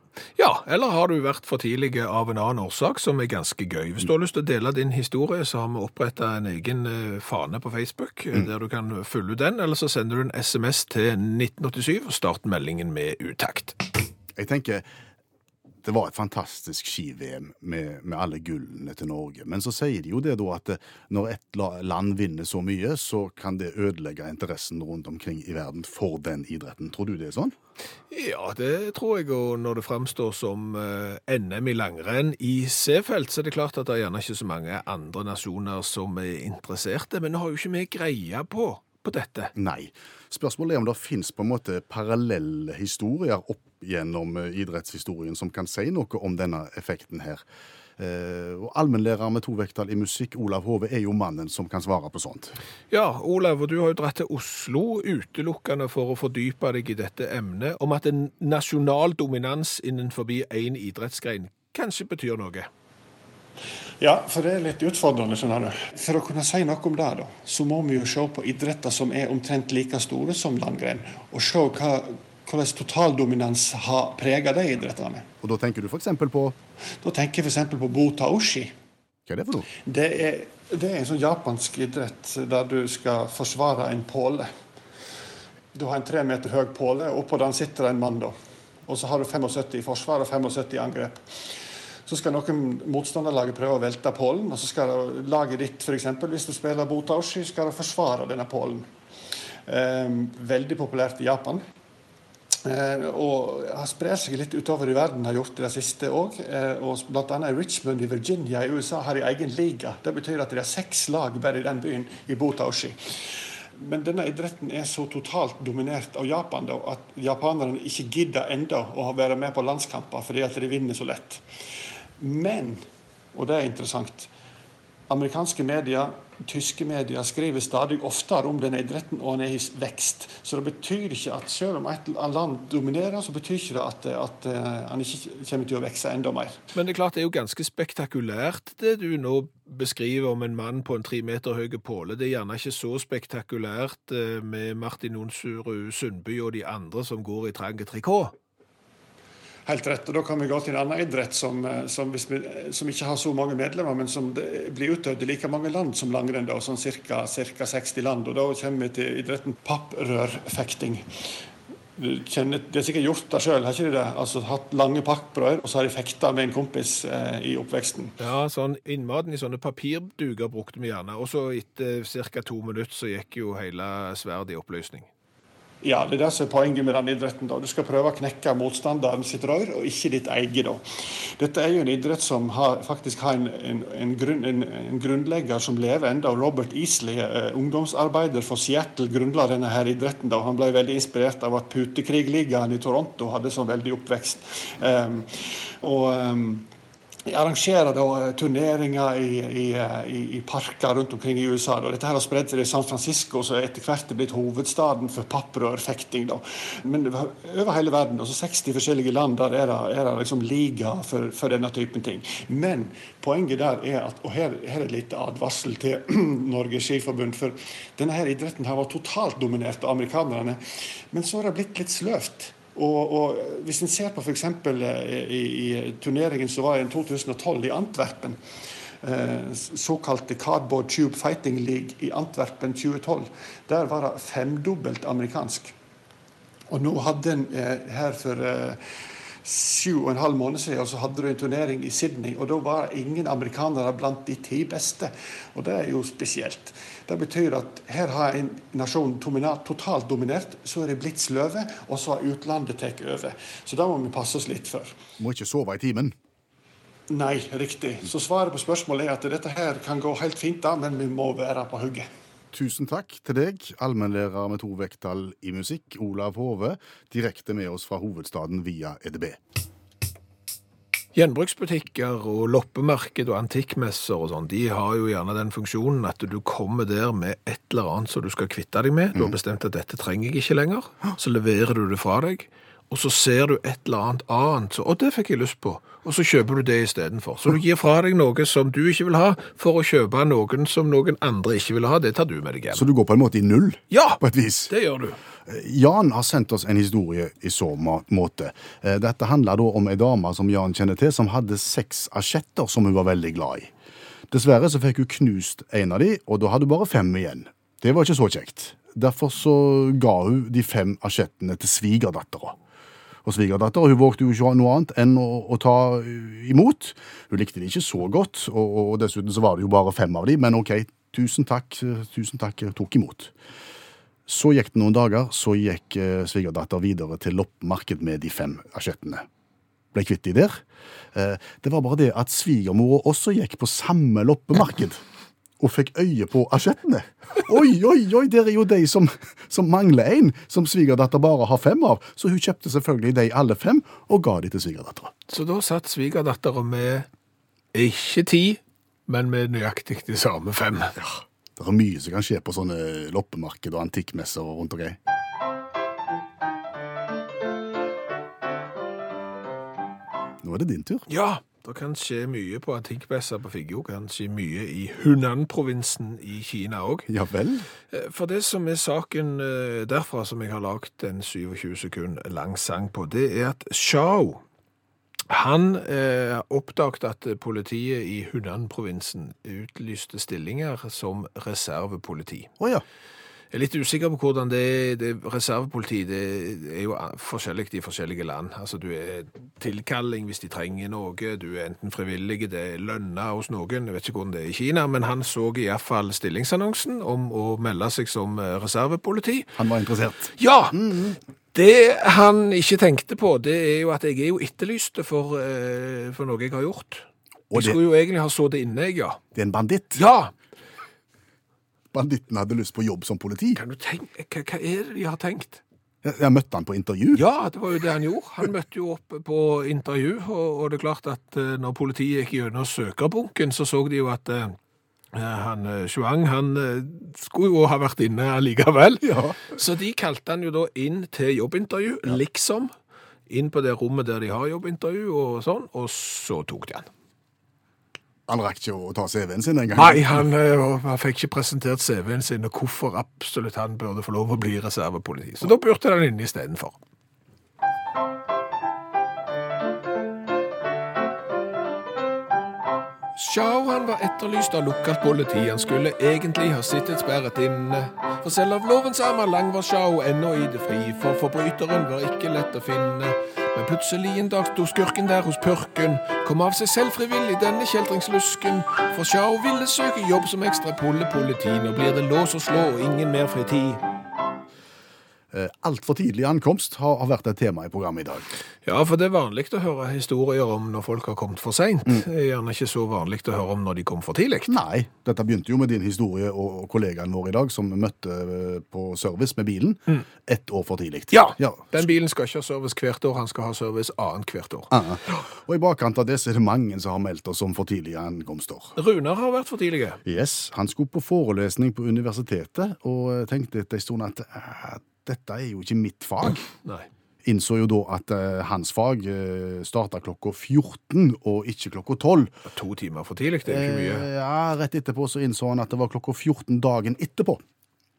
Ja, eller har du vært for tidlig av en annen årsak, som er ganske gøy. Hvis du har lyst til å dele din historie, så har vi oppretta en egen eh, fane på Facebook, eh, Mm. der du kan følge den, eller så sender du en SMS til 1987 og start meldingen med utakt. Jeg tenker, det var et fantastisk ski-VM med, med alle gullene til Norge. Men så sier de jo det da at eh, når et la- land vinner så mye, så kan det ødelegge interessen rundt omkring i verden for den idretten. Tror du det er sånn? Ja, det tror jeg, og når det framstår som eh, NM i langrenn i Seefeld, så er det klart at det er gjerne ikke så mange andre nasjoner som er interesserte, men nå har jo ikke vi greie på, på dette. Nei. Spørsmålet er om det fins på en måte parallelle historier opp gjennom eh, idrettshistorien som kan si noe om denne effekten her. Eh, og Allmennlærer med to vekttall i musikk, Olav Hove, er jo mannen som kan svare på sånt. Ja, Olav, og du har jo dratt til Oslo utelukkende for å fordype deg i dette emnet om at en nasjonal dominans innenfor én idrettsgrein kanskje betyr noe. Ja, for det er litt utfordrende. skjønner du. For å kunne si noe om det, da, så må vi jo se på idretter som er omtrent like store som langrenn, og se hva, hvordan totaldominans har preget de idrettene. Og da tenker du f.eks. på Hva Da tenker jeg f.eks. på botaoshi. er det for noe? Det er, det er en sånn japansk idrett der du skal forsvare en påle. Du har en tre meter høy påle, og oppå den sitter det en mann. da. Og så har du 75 i forsvar og 75 i angrep. Så skal noen motstanderlaget prøve å velte pålen, og så skal det- laget ditt, for eksempel, hvis du spiller botaoshi, skal det forsvare denne pålen. Ehm, veldig populært i Japan. Eh, og har sprer seg litt utover i verden, har gjort det det siste òg. Eh, og bl.a. i Richmond i Virginia i USA har de egen liga. Det betyr at det er seks lag bare i den byen, i Botaoshi. Men denne idretten er så totalt dominert av Japan da, at japanerne ikke gidder enda å være med på landskamper fordi at de vinner så lett. Men, og det er interessant, Amerikanske medier, tyske medier, skriver stadig oftere om denne idretten, og den er i vekst. Så det betyr ikke at selv om et land dominerer, så betyr ikke det at, at eh, han ikke kommer til å vokse enda mer. Men det er klart det er jo ganske spektakulært det du nå beskriver om en mann på en tre meter høy påle. Det er gjerne ikke så spektakulært eh, med Martin Onsuru Sundby og de andre som går i trange trikot. Helt rett. og Da kan vi gå til en annen idrett som, eh, som, hvis vi, som ikke har så mange medlemmer, men som det blir utøvd i like mange land som langrenn, da, sånn ca. 60 land. og Da kommer vi til idretten papprørfekting. Du kjenner, de har sikkert gjort det sjøl, har ikke de det? Altså hatt lange papprør, og så har de fekta med en kompis eh, i oppveksten. Ja, sånn innmaten i sånne papirduker brukte vi gjerne, og så etter ca. to minutter så gikk jo hele sverdet i oppløsning. Ja, det er det som er poenget med den idretten. da. Du skal prøve å knekke motstanderen sitt rør, og ikke ditt eget. da. Dette er jo en idrett som har, faktisk har en, en, en, grunn, en, en grunnlegger som lever ennå. Robert Easley, eh, ungdomsarbeider for Seattle, grunnla denne her idretten. da. Han ble veldig inspirert av at putekrigligaen i Toronto hadde sånn veldig oppvekst. Ehm, og... ehm, jeg arrangerer da eh, turneringer i, i, eh, i, i parker rundt omkring i USA. Da. Dette her har spredt seg i San Francisco, som etter hvert er blitt hovedstaden for papprørfekting. da. Men over hele verden, altså 60 forskjellige land, der er det, er det liksom liga for, for denne typen ting. Men poenget der er at Og her, her er et lite advarsel til Norges Skiforbund. For denne her idretten her var totalt dominert av amerikanerne. Men så har det blitt litt sløvt. Og, og Hvis en ser på f.eks. I, i turneringen som var i 2012 i Antwerpen, eh, såkalte Cardboard Tube Fighting League i Antwerpen 2012, der var det femdobbelt amerikansk. Og nå hadde en eh, her for eh, sju og en halv måned siden og så hadde du en turnering i Sydney, og da var det ingen amerikanere blant de ti beste. Og det er jo spesielt. Det betyr at her har en nasjon domina- totalt dominert, så er de blitt sløve, og så har utlandet tatt over. Så det må vi passe oss litt for. Må ikke sove i timen. Nei, riktig. Så svaret på spørsmålet er at dette her kan gå helt fint, da, men vi må være på hugget. Tusen takk til deg, allmennlærer med to vekttall i musikk, Olav Hove, direkte med oss fra hovedstaden via E EDB. Gjenbruksbutikker og loppemarked og antikkmesser og sånn, de har jo gjerne den funksjonen at du kommer der med et eller annet som du skal kvitte deg med. Du har bestemt at dette trenger jeg ikke lenger. Så leverer du det fra deg, og så ser du et eller annet annet. Så, og det fikk jeg lyst på. Og så kjøper du det istedenfor. Så du gir fra deg noe som du ikke vil ha, for å kjøpe noen som noen andre ikke vil ha. Det tar du med deg hjem. Så du går på en måte i null? Ja, På et vis. det gjør du. Jan har sendt oss en historie i så ma- måte. Eh, Dette handler da om ei dame som Jan kjenner til, som hadde seks asjetter som hun var veldig glad i. Dessverre så fikk hun knust en av de, og da hadde hun bare fem igjen. Det var ikke så kjekt. Derfor så ga hun de fem asjettene til svigerdattera. Og svigerdattera hun vågte jo ikke ha noe annet enn å, å ta eh, imot. Hun likte de ikke så godt, og, og dessuten så var det jo bare fem av de, men ok, tusen takk, eh, tusen takk, jeg tok imot. Så gikk det noen dager, så gikk eh, svigerdatter videre til loppemarked med de fem asjettene. Ble kvitt de der. Eh, Det var bare det at svigermora også gikk på samme loppemarked. Og fikk øye på asjettene. Oi, oi, oi, der er jo de som, som mangler én, som svigerdatter bare har fem av. Så hun kjøpte selvfølgelig de alle fem, og ga de til svigerdattera. Så da satt svigerdattera med ikke ti, men med nøyaktig de samme fem. Det er mye som kan skje på sånne loppemarked og antikkmesser og rundt omkring. Nå er det din tur. Ja, det kan skje mye på antikkbesser på Figgjo, kan skje mye i Hunan-provinsen i Kina òg. Ja vel? For det som er saken eh, derfra, som jeg har lagd en 27 sekund lang sang på, det er at Shao han eh, oppdaget at politiet i Hunan-provinsen utlyste stillinger som reservepoliti. Å ja. Jeg er litt usikker på hvordan det, det Reservepoliti det er jo forskjellig i forskjellige land. Altså, du er tilkalling hvis de trenger noe, du er enten frivillig, det er lønna hos noen. Jeg vet ikke hvordan det er i Kina, men han så iallfall stillingsannonsen om å melde seg som eh, reservepoliti. Han var interessert. Ja! Det han ikke tenkte på, det er jo at jeg er jo etterlyst for, eh, for noe jeg har gjort. Og Jeg det, skulle jo egentlig ha sittet inne, jeg, ja. det er en banditt. Ja! Banditten hadde lyst på jobb som politi. Kan du tenke, hva, hva er det de har tenkt? Jeg, jeg møtte han på intervju. Ja, det var jo det han gjorde. Han møtte jo opp på intervju, og, og det er klart at eh, når politiet gikk gjennom søkerbunken, så så de jo at eh, Eh, Han eh, Chuang han eh, skulle jo ha vært inne allikevel. Så de kalte han jo da inn til jobbintervju, liksom. Inn på det rommet der de har jobbintervju og sånn, og så tok de han. Han rakk ikke å ta CV-en sin engang. Nei, han, eh, han fikk ikke presentert CV-en sin og hvorfor absolutt han burde få lov å bli reservepoliti. Så da burde han inne istedenfor. Sjau han var etterlyst av lukket politi. Han skulle egentlig ha sittet sperret inne. For selv av lovens armer lang var Sjau ennå i det fri, for forbryteren var ikke lett å finne. Men plutselig en dag sto skurken der hos purken. Kom av seg selv frivillig, denne kjeltringslusken. For Sjau ville søke jobb som ekstra pollepoliti. Nå blir det lås og slå og ingen mer fritid. Eh, Altfor tidlig ankomst har, har vært et tema i programmet i dag. Ja, for det er vanlig å høre historier om når folk har kommet for seint. Gjerne ikke så vanlig å høre om når de kom for tidlig. Nei, dette begynte jo med din historie og og kollegaen vår i dag, som vi møtte eh, på service med bilen ett år for tidlig. Mm. ja. Den bilen skal ikke ha service hvert år, han skal ha service annet hvert år. Ah. Og i bakkant av det så er det mange som har meldt oss om for tidlige ankomster. Runar har vært for tidlige. Yes, Han skulle på forelesning på universitetet og eh, tenkte etter en stund at eh, dette er jo ikke mitt fag. Nei. Innså jo da at eh, hans fag eh, starta klokka 14 og ikke klokka 12. To timer for tidlig, det er ikke mye. Eh, ja, Rett etterpå så innså han at det var klokka 14 dagen etterpå.